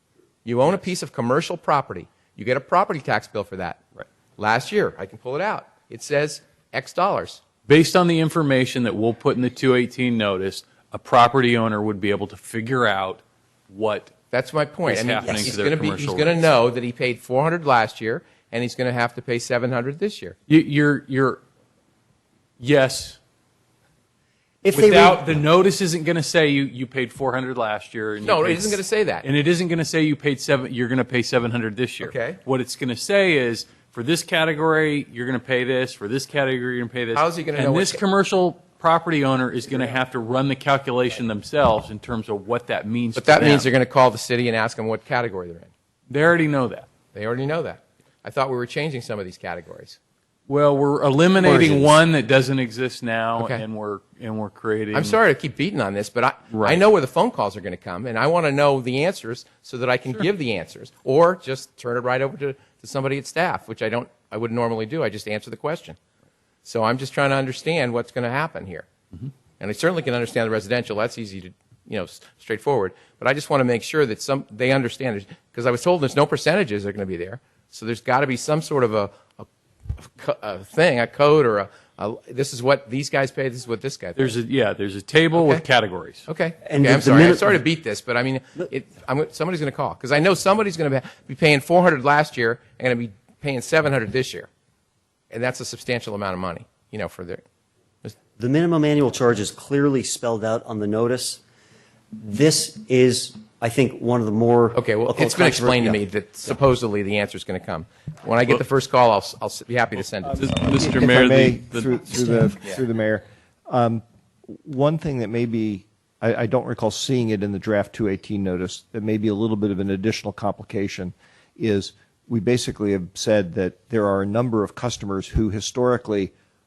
You own a piece of commercial property. You get a property tax bill for that. Right. Last year, I can pull it out. It says X dollars. based on the information that we'll put in the 218 notice, a property owner would be able to figure out what, That's my point. What's I mean, happening he's to their gonna be, he's commercial going to rates. know that he paid 400 last year, and he's going to have to pay 700 this year. you- you're, you're, yes, If they re- without, the notice isn't going to say you, you paid 400 last year. and you No, it paid isn't s- gonna say that. And it isn't going to say you paid seven, you're going to pay 700 this year. Okay. What it's going to say is, for this category, you're going to pay this, for this category, you're going to pay this. How's he gonna and know what this ca- commercial property owner is going to have to run the calculation themselves in terms of what that means But that to them. means they're going to call the city and ask them what category they're in. They already know that. They already know that. I thought we were changing some of these categories. Well, we're eliminating Versions. one that doesn't exist now, Okay. and we're and we're creating. I'm sorry to keep beating on this, but I, I Right. know where the phone calls are going to come, and I want to know the answers so that I can give the answers, or just turn it right over to, to somebody at staff, which I don't, I wouldn't normally do. I just answer the question. So I'm just trying to understand what's going to happen here, and I certainly can understand the residential. That's easy to, you know, s- straightforward. But I just want to make sure that some they understand because I was told there's no percentages that are going to be there, so there's got to be some sort of a, a, co- a thing, a code, or a, a this is what these guys pay, this is what this guy. Pays. There's a yeah. There's a table with Okay. categories. Okay. And okay, the- I'm the sorry. I'm minute- sorry to beat this, but I mean, it, I'm, somebody's going to call because I know somebody's going to be paying 400 last year and going to be paying 700 this year, and that's a substantial amount of money, you know, for their. The minimum annual charge is clearly spelled out on the notice. This is, I think, one of the more. Okay, well, I'll call it's been controver- explained to me yeah. that supposedly the answer is going to come. When I get the first call, I'll, s- I'll s- be happy to Uh, send it. If Mr. I Mayor, may, the- the- through, through the through the mayor, um, one thing that may be I, I don't recall seeing it in the draft 218 notice that may be a little bit of an additional complication is we basically have said that there are a number of customers who historically